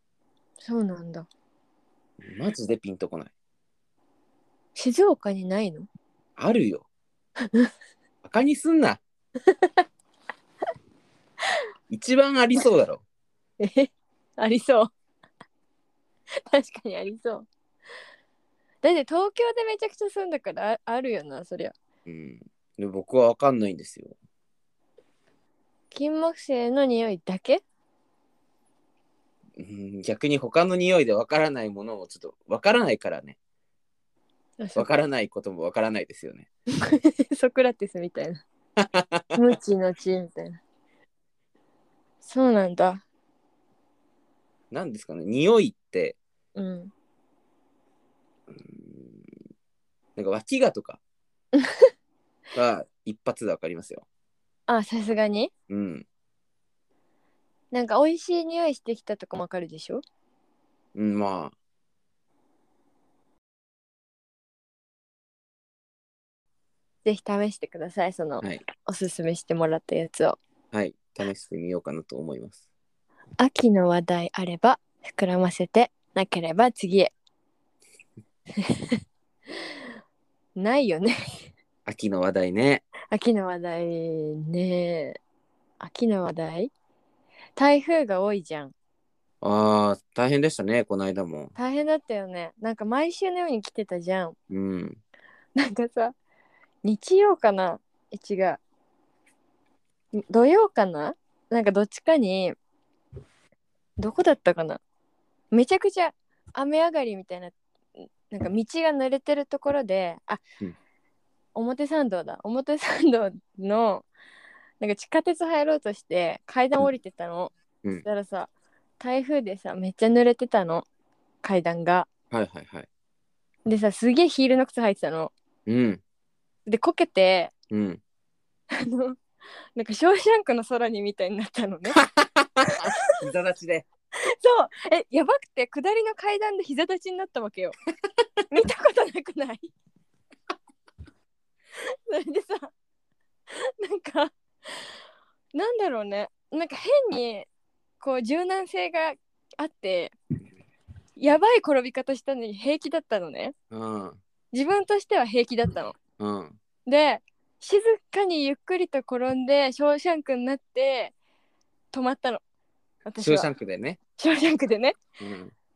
そうなんだマジでピンとこない静岡にないのあるよ。バカにすんな。一番ありそうだろ。え ありそう確かにありそうだって東京でめちゃくちゃ住んだからああるよなそりゃうん。で僕はわかんないんですよ。金木犀の匂いだけうん、逆に他の匂いでわからないものをちょっとわからないからね。わからないこともわからないですよね。 ソクラテスみたい な。無知の知みたいな。そうなんだ。なんですかね。匂いって、うん。うん、なんか脇がとかは一発でわかりますよ。あ、さすがにうん。なんか美味しい匂いしてきたとかもわかるでしょうん、まあ。ぜひ試してください。その、はいおすすめしてもらったやつを。はい。試してみようかなと思います。秋の話題あれば膨らませて、なければ次へ。 ないよね。秋の話題ね。秋の話題ね。秋の話題台風が多いじゃん。ああ、大変でしたね、この間も。大変だったよねなんか毎週のように来てたじゃんうん。 なんかさ日曜かなえ違う土曜かななんかどっちかにどこだったかなめちゃくちゃ雨上がりみたいななんか道が濡れてるところであ、うん表参道だ表参道のなんか地下鉄入ろうとして階段降りてたの、うんそしたらさ台風でさめっちゃ濡れてたの階段がはいはいはい。でさすげえヒールの靴履いてたのうん。でこけてうん。あのなんか「ショーシャンクの空に」みたいになったのね膝立ちで。そうえやばくて下りの階段で膝立ちになったわけよ見たことなくない それでさなんかなんだろうねなんか変にこう柔軟性があってやばい転び方したのに平気だったのねうん。自分としては平気だったの。うん。で静かにゆっくりと転んでショーシャンクになって止まったの私ショはーシャンクでね。ショーシャンクでねうん。